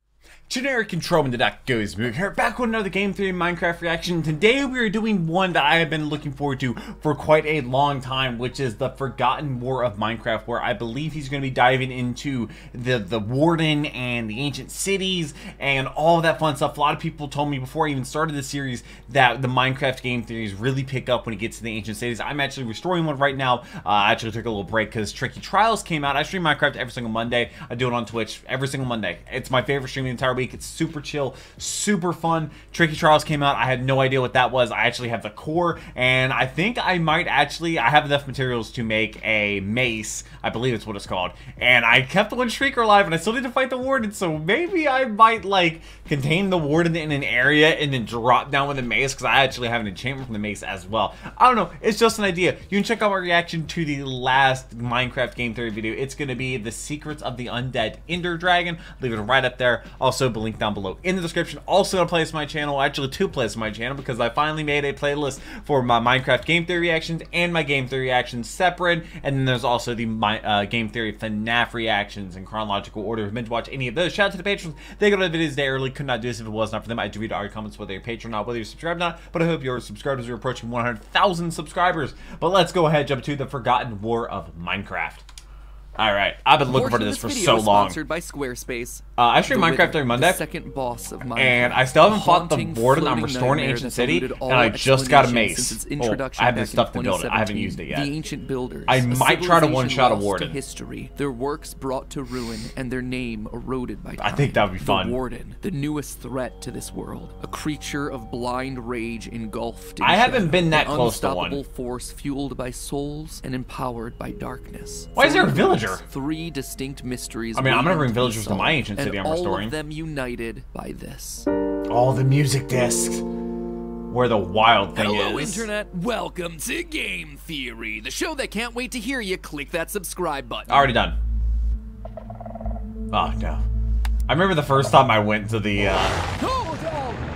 Generic controlman the duck goes moo here, back with another Game Theory Minecraft reaction. Today we are doing one that I have been looking forward to for quite a long time, which is the Forgotten War of Minecraft, where I believe he's going to be diving into the, the Warden and the ancient cities and all that fun stuff. A lot of people told me before I even started the series that the Minecraft game theories really pick up when it gets to the ancient cities. I'm actually restoring one right now. Uh, I actually took a little break because Tricky Trials came out. I stream Minecraft every single Monday. I do it on Twitch every single Monday. It's my favorite stream the entire week. It's super chill, super fun. Tricky Trials came out. I had no idea what that was. I actually have the core, and I think I might actually, I have enough materials to make a mace. I believe it's what it's called. And I kept the one Shrieker alive, and I still need to fight the Warden, so maybe I might, like, contain the Warden in an area and then drop down with a mace, because I actually have an enchantment from the mace as well. I don't know. It's just an idea. You can check out my reaction to the last Minecraft game theory video. It's going to be The Secrets of the Undead Ender Dragon. Leave it right up there. Also, the link down below in the description. Also, a place my channel, actually two places my channel, because I finally made a playlist for my Minecraft game theory reactions and my game theory reactions separate. And then there's also the my, uh, game theory FNAF reactions in chronological order. If you meant to watch any of those, shout out to the patrons. They got the videos day early. Could not do this if it was not for them. I do read all your comments, whether you're a patron or not, whether you're subscribed or not. But I hope you're subscribed as we're approaching 100,000 subscribers. But let's go ahead, jump to the Forgotten War of Minecraft. All right, I've been looking forward to this, this for so long. Sponsored by Squarespace. Uh, I stream Minecraft every Monday. second boss of Minecraft. And I still haven't fought the warden. I'm restoring Ancient City, and I just got a mace. Oh, I have the stuff to build it. I haven't used it yet. The ancient builders. I might try to one-shot a warden. history, their works brought to ruin, and their name eroded by time. I think that would be fun. The warden, the newest threat to this world, a creature of blind rage engulfed. In I haven't shadow, been that close to one. Unstoppable force fueled by souls and empowered by darkness. Why is there a villager? Three distinct mysteries. I mean, I'm gonna bring villagers to my ancient city. I'm restoring. All of them united by this. All the music discs. Where the wild thing Hello, is. Internet. Welcome to Game Theory, the show that can't wait to hear you click that subscribe button. Already done. Oh no. I remember the first time I went to the. Uh...